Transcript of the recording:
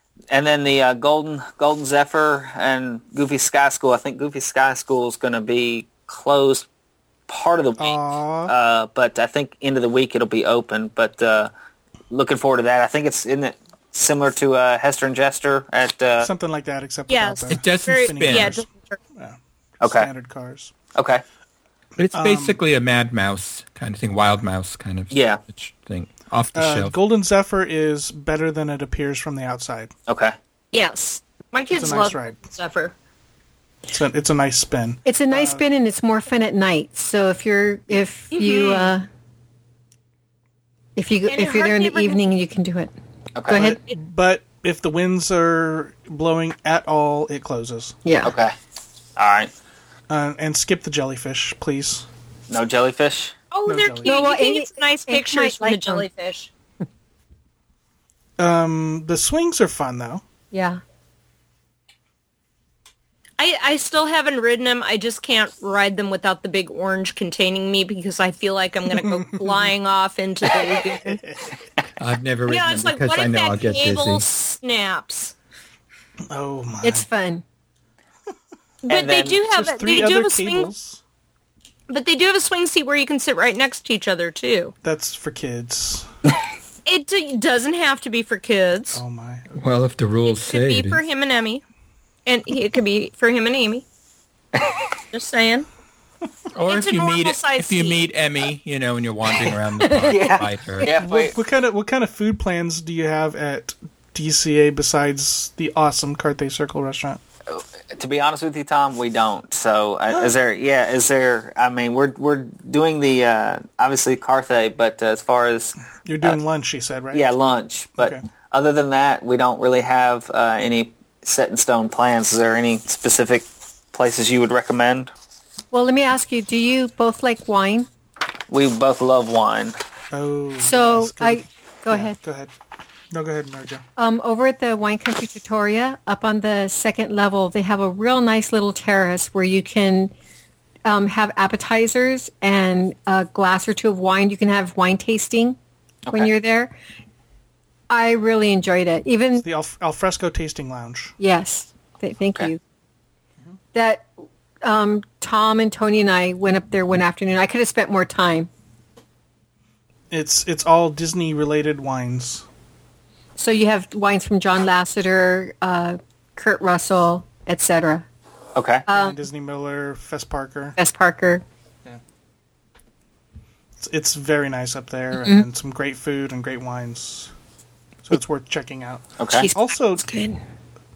And then the uh, golden golden zephyr and Goofy Sky School. I think Goofy Sky School is going to be closed part of the week, uh, but I think end of the week it'll be open. But uh, looking forward to that. I think it's isn't it similar to uh, Hester and Jester at uh, Something like that, except Yes. without It the doesn't Very- spin. yeah, just- okay standard cars. okay But um, it's basically a mad mouse kind of thing, wild mouse kind of Yeah. thing, off the Uh, shelf. Golden Zephyr is better than it appears from the outside. okay. yes. My kids nice love ride. Zephyr. It's a, it's a nice spin. It's a Uh, nice spin and it's more fun at night. So if you're if you uh, if you Mm-hmm. And if you're there in hardly the ever- evening, you can do it. Okay. Go ahead. But if the winds are blowing at all, it closes. Yeah. Okay. All right. Uh, and skip the jellyfish, please. No jellyfish. Oh, they're jelly. cute. No, well, you can Amy- get some nice Amy might pictures from the like them. jellyfish. The swings are fun though. Yeah. I, I still haven't ridden them. I just can't ride them without the big orange containing me because I feel like I'm going to go flying off into the lagoon. I've never written Yeah, them it's like, because what I if know I'll that get cable dizzy. snaps? Oh my! It's fun. But they then do have There's a, three they do other have a swing. cables. But they do have a swing seat where you can sit right next to each other too. That's for kids. It d- doesn't have to be for kids. Oh my! Well, if the rules it could say it be for is. him and Emmy, and it could be for him and Amy. just saying. or It's if a you meet normal-sized if you seat. meet Emmy, you know, when you're wandering around the park, yeah. her. Yeah. Wait. What kind of what kind of food plans do you have at DCA besides the awesome Carthay Circle restaurant? to be honest with you, Tom, we don't. So uh, is there? Yeah, is there? I mean, we're we're doing the uh, obviously Carthay, but uh, as far as You're doing lunch, she said, right? yeah lunch, but Okay. other than that, we don't really have uh, any set in stone plans. Is there any specific places you would recommend? Well, let me ask you: Do you both like wine? We both love wine. Oh. So yes, go- I go ahead. Go ahead. No, go ahead, Marjo. Um, over at the Wine Country Trattoria, up on the second level, they have a real nice little terrace where you can um, have appetizers and a glass or two of wine. You can have wine tasting when Okay. you're there. I really enjoyed it. Even The Alf- Alfresco Tasting Lounge. Yes. Th- thank Okay. you. That um, Tom and Tony and I went up there one afternoon. I could have spent more time. It's it's all Disney related wines. So you have wines from John Lasseter, uh, Kurt Russell, etc. Okay. Uh, Brian Disney Miller, Fess Parker. Wes Parker. It's, it's very nice up there, Mm-hmm. and, and some great food and great wines. So it's worth checking out. okay. She's Also, good.